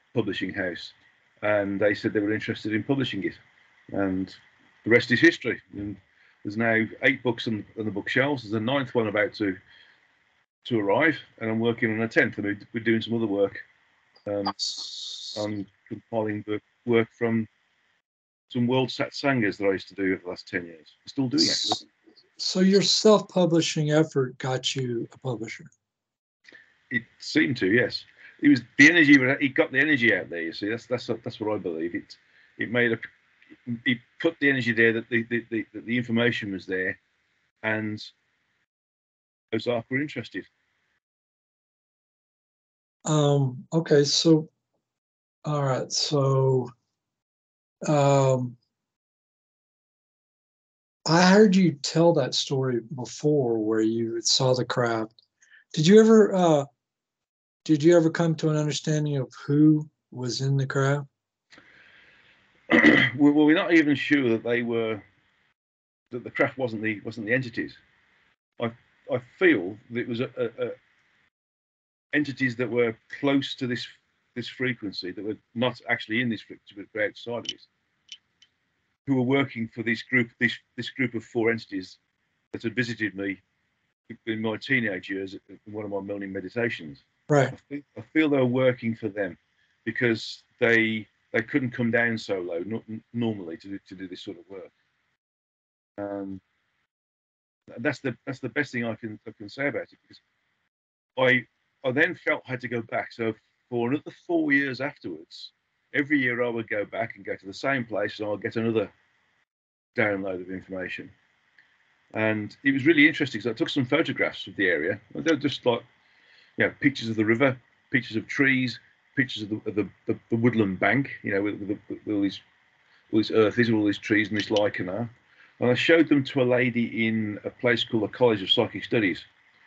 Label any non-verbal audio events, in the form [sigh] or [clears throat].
publishing house, and they said they were interested in publishing it, and the rest is history. And there's now eight books on, on the bookshelves. There's a ninth one about to to arrive, and I'm working on a tenth, and we're doing some other work um, compiling the work from some world satsangas that I used to do over the last 10 years. I'm still doing it. So your self-publishing effort got you a publisher? It seemed to, yes. It was the energy, it got the energy out there, you see. That's that's that's what I believe. It it made a it put the energy there that the the, the, the information was there and Ozark were interested. Um, okay, so all right, so um, I heard you tell that story before where you saw the craft. Did you ever uh, did you ever come to an understanding of who was in the craft? [clears throat] well, we're not even sure that they were that the craft wasn't the wasn't the entities. I I feel that it was a, a, a entities that were close to this this frequency that were not actually in this frequency but outside of this, who were working for this group this this group of four entities that had visited me in my teenage years in one of my morning meditations. Right. I feel, I feel they were working for them because they they couldn't come down so low not normally to do, to do this sort of work. Um that's the that's the best thing I can I can say about it because I I then felt I had to go back. So for another four years afterwards, every year I would go back and go to the same place and I'll get another download of information. And it was really interesting because I took some photographs of the area. They're just like, you know, pictures of the river, pictures of trees, pictures of the of the, the, the, woodland bank, you know, with, with, with, all these all these earthes, all these trees and this lichen there. And I showed them to a lady in a place called the College of Psychic Studies